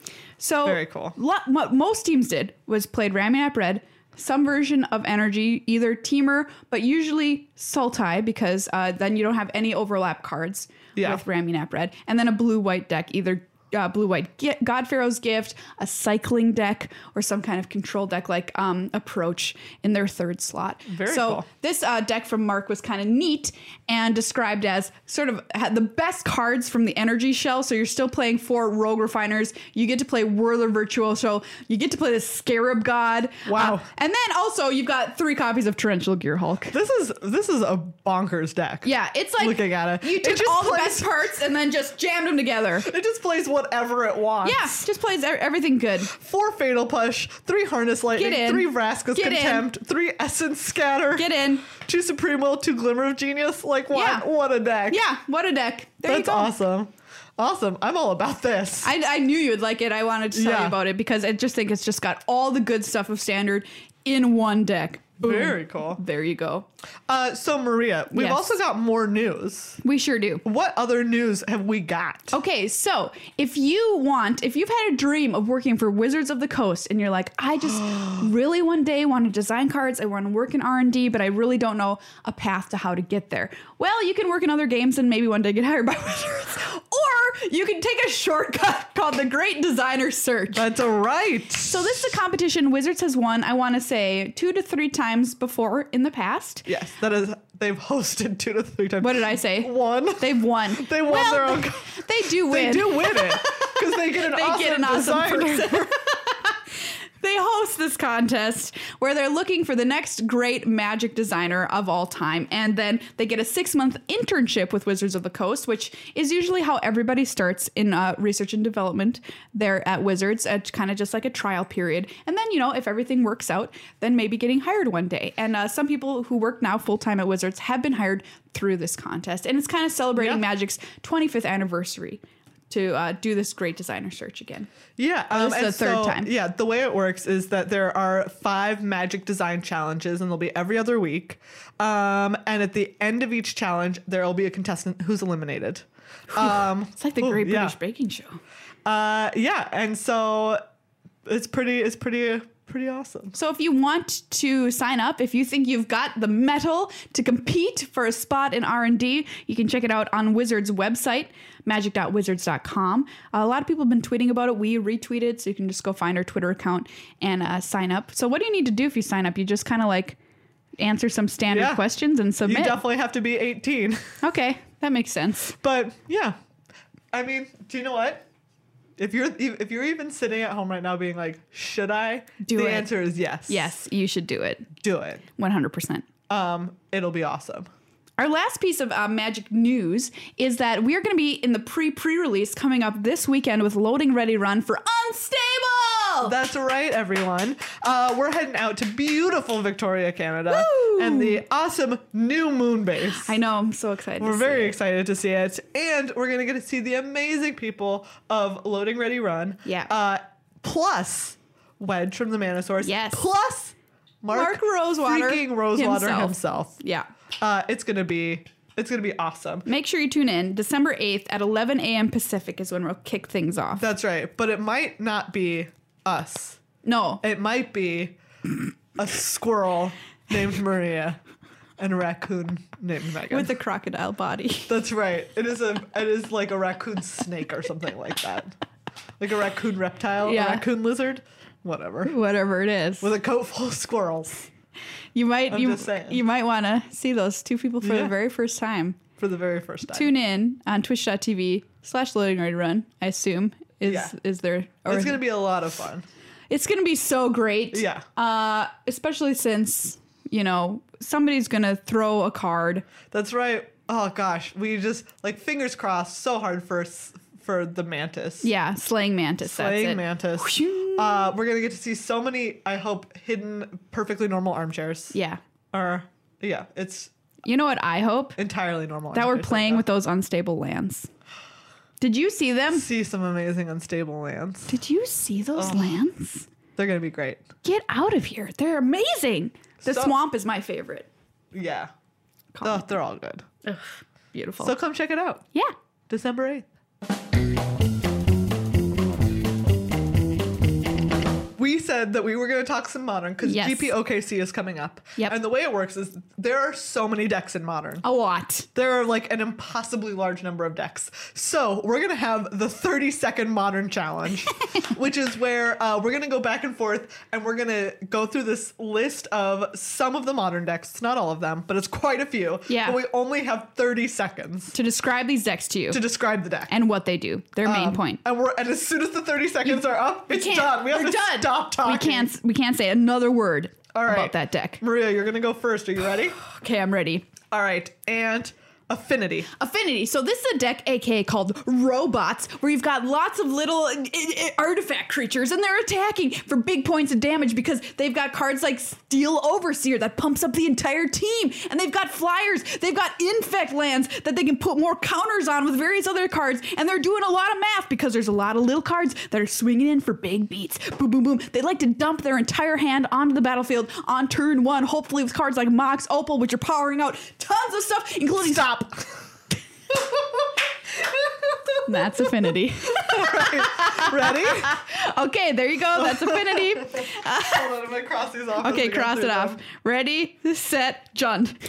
So Very cool. Lo- what most teams did was played Raminap Red, some version of Energy, either Teamer, but usually Sultai because uh, then you don't have any overlap cards Yeah. with Raminap Red, and then a blue white deck, either uh, blue white G- God Pharaoh's gift, a cycling deck, or some kind of control deck like um, approach in their third slot. Very so cool. this uh, deck from Mark was kind of neat and described as sort of had the best cards from the energy shell. So you're still playing four rogue refiners. You get to play Whirler Virtuoso. You get to play the Scarab God. Wow. Uh, and then also you've got three copies of Torrential Gear Hulk. This is this is a bonkers deck. Yeah, it's like Looking at it. You It took just all the plays- best parts and then just jammed them together. It just plays whatever it wants. Yeah, just plays e- everything good. Four Fatal Push, three Harness Lightning, Get in. three Vraska's Get in. Contempt, three Essence Scatter, Get in. two Supreme Will, two Glimmer of Genius. Like, what, Yeah. what a deck. Yeah, what a deck. There you That's go. awesome. Awesome. I'm all about this. I, I knew you'd like it. I wanted to tell you Yeah. about it because I just think it's just got all the good stuff of standard in one deck. Boom. Very cool. There you go. Uh, so, Maria, we've Yes. also got more news. We sure do. What other news have we got? Okay, so if you want, if you've had a dream of working for Wizards of the Coast and you're like, I just really one day want to design cards, I want to work in R&D, but I really don't know a path to how to get there. Well, you can work in other games and maybe one day get hired by Wizards. Or you can take a shortcut called the Great Designer Search. That's all right. So this is a competition Wizards has won, I want to say, two to three times before in the past. yes, that is. They've hosted two to three times. What did I say? One. They've won. They won Well, their own. co- They do win. They do win it because they get an They awesome get an awesome designer. they host this contest where they're looking for the next great magic designer of all time. And then they get a six month internship with Wizards of the Coast, which is usually how everybody starts in uh, research and development there at Wizards, at kind of just like a trial period. And then, you know, if everything works out, then maybe getting hired one day. And uh, some people who work now full time at Wizards have been hired through this contest. And it's kind of celebrating Yeah. Magic's 25th anniversary. To uh, do this great designer search again. Yeah, um, this is and the third time. Yeah, the way it works is that there are five magic design challenges, and they'll be every other week. Um, and at the end of each challenge, there will be a contestant who's eliminated. Um, It's like the ooh, Great yeah. British Baking Show. Uh, yeah, and so it's pretty. It's pretty. Pretty awesome. So if you want to sign up, if you think you've got the metal to compete for a spot in R&D, you can check it out on Wizards website, magic.wizards.com. a lot of people have been tweeting about it. We retweeted, so you can just go find our Twitter account and uh, sign up. So what do you need to do if you sign up? You just kind of like answer some standard Yeah. questions and You submit. definitely have to be 18. okay, that makes sense. But yeah, I mean, do you know what? If you're e, if you're even sitting at home right now, being like, should I? Do the it. answer is yes. Yes, you should do it. do it. 100%. Um, it'll be awesome. Our last piece of uh, magic news is that we are going to be in the pre pre release coming up this weekend with Loading Ready Run for Unstable! That's right, everyone. Uh, we're heading out to beautiful Victoria, Canada, Woo! and the awesome new moon base. I know, I'm so excited. We're to see very it. excited to see it, and we're gonna get to see the amazing people of Loading Ready Run. Yeah. Uh, plus Wedge from the Manosaurus. Yes. Plus Mark Mark, Rosewater freaking Rosewater himself. himself. Yeah. Uh, it's gonna be it's gonna be awesome. Make sure you tune in. December 8th at 11 a.m. Pacific is when we'll kick things off. That's right. But it might not be us. no. It might be a squirrel named Maria and a raccoon named Megan. with a crocodile body. That's right. It is a it is like a raccoon snake or something like that. Like a raccoon reptile, Yeah. a raccoon lizard, whatever. Whatever it is. With a coat full of squirrels you might I'm you, just saying. you might want to see those two people for the Yeah. very first time. for the very first time. Tune in on twitch.tv slash loading ready run, I assume. Is Yeah. is there or It's gonna be a lot of fun. It's gonna be so great. Yeah. Uh, especially since you know somebody's gonna throw a card. That's right. Oh gosh, we just like fingers crossed so hard for s- for the mantis. Yeah, slaying mantis. that's Playing mantis. it. Uh, we're gonna get to see so many. I hope hidden, perfectly normal armchairs. yeah. Or yeah, it's You know what I hope entirely normal. that we're armchairs like playing that. with those unstable lands. Did you see them? See some amazing unstable lands. Did you see those lands? They're gonna be great. Get out of here! They're amazing. The Stop. swamp is my favorite. Yeah. Call Oh, they're all good. it. Ugh, beautiful. So come check it out. yeah. December 8th. we said that we were going to talk some modern because Yes. GP OKC is coming up. Yep. And the way it works is there are so many decks in modern. A lot. There are like an impossibly large number of decks. So we're gonna have the 30 second modern challenge, which is where uh, we're gonna go back and forth and we're gonna go through this list of some of the modern decks. It's not all of them, but it's quite a few. Yeah. But we only have 30 seconds To describe these decks to you to describe the deck. and what they do, their main Um, point. And we're and as soon as the 30 seconds are up, it's can't- done. We have we're to done. stop talking. We can't we can't say another word All right. about that deck. Maria, you're gonna go first. Are you ready? Okay, I'm ready. all right. And affinity. Affinity. So this is a deck, aka called Robots, where you've got lots of little i- i- artifact creatures, and they're attacking for big points of damage because they've got cards like Steel Overseer that pumps up the entire team, and they've got flyers, they've got infect lands that they can put more counters on with various other cards, and they're doing a lot of math because there's a lot of little cards that are swinging in for big beats. Boom, boom, boom. They like to dump their entire hand onto the battlefield on turn one, hopefully with cards like Mox Opal, which are powering out tons of stuff, including Stop. That's affinity. Ready? Okay, there you go. That's affinity. Hold on, I'm gonna cross these off. as Okay, we go cross through it off. them. Ready, set, jund.